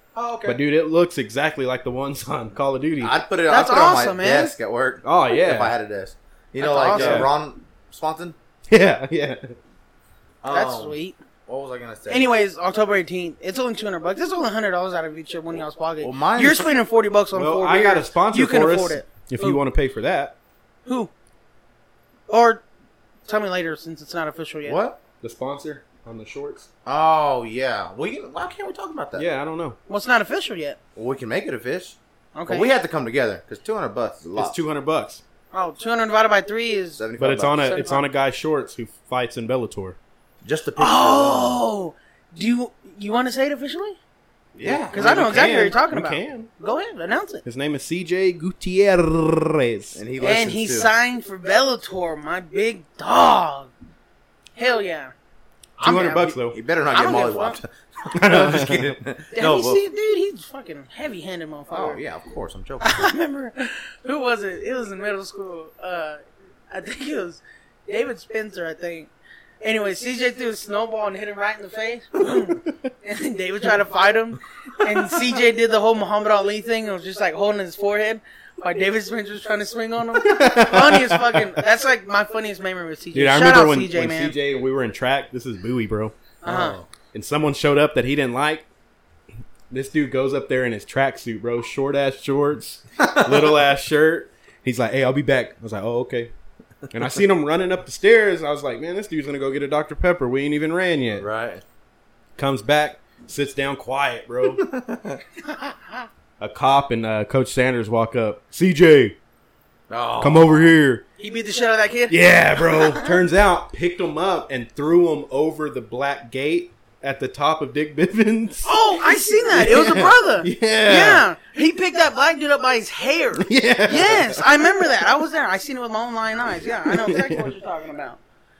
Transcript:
oh, okay. but dude, it looks exactly like the ones on Call of Duty. I'd put it. That's I'd put it awesome, on my man. desk at work. oh yeah, If I had a desk, you know, That's like awesome. uh, Ron Swanson. yeah, yeah. That's Oh, Um, sweet. What was I gonna say? Anyways, October 18th. It's only 200 bucks. It's only $100 out of each of one of y'all's pocket. Well, mine- You're spending 40 bucks on Well, four I beers. got a sponsor You can for afford us. it. If Who? you want to pay for that, Who? Or tell me later since it's not official yet. What? the sponsor on the shorts. Oh yeah. We can, why can't we talk about that? Yeah, I don't know. Well, it's not official yet. Well, we can make it a fish. Okay. But we have to come together because two hundred bucks is a lot. It's two hundred bucks, oh, 200 divided by 3 is. 75 but it's on a bucks. it's on a guy's shorts who fights in Bellator. just the picture. alone. Oh! Do you, you want to say it officially? yeah. Because I know We exactly can. what you're talking We about. Can Go ahead, announce it. his name is C.J. Gutierrez? and he listens And he too. signed for Bellator, my big dog. Hell yeah. I'm Two hundred happy. bucks though. You better not I get don't give a mollywopped. I'm just kidding. Have no, you but- seen, dude? He's fucking heavy-handed, motherfucker. oh yeah, of course. I'm joking. I remember who was it? It was in middle school. Uh, I think it was David Spencer. I think. Anyway, CJ threw a snowball and hit him right in the face, and then David tried to fight him, and CJ did the whole Muhammad Ali thing and was just like holding his forehead while David Spencer was trying to swing on him. funniest fucking. That's like my funniest memory with CJ. Dude, I Shout remember out when, CJ when man. CJ and we were in track. This is Bowie, bro. uh-huh. And someone showed up that he didn't like. This dude goes up there in his tracksuit, bro. Short ass shorts, little ass shirt. He's like, hey, I'll be back. I was like, oh, okay. And I seen him running up the stairs. I was like, man, this dude's going to go get a Dr. Pepper. We ain't even ran yet. Oh, Right. Comes back, sits down quiet, bro. a cop and uh, Coach Sanders walk up. CJ, Oh, come over here. He beat the shit out of that kid. Yeah, bro. Turns out, picked him up and threw him over the black gate at the top of Dick Bivens. Oh, I seen that. It was a brother. Yeah. Yeah. He picked that black dude up by his hair. Yeah. Yes, I remember that. I was there. I seen it with my own lying eyes. Yeah, I know exactly what you're talking about.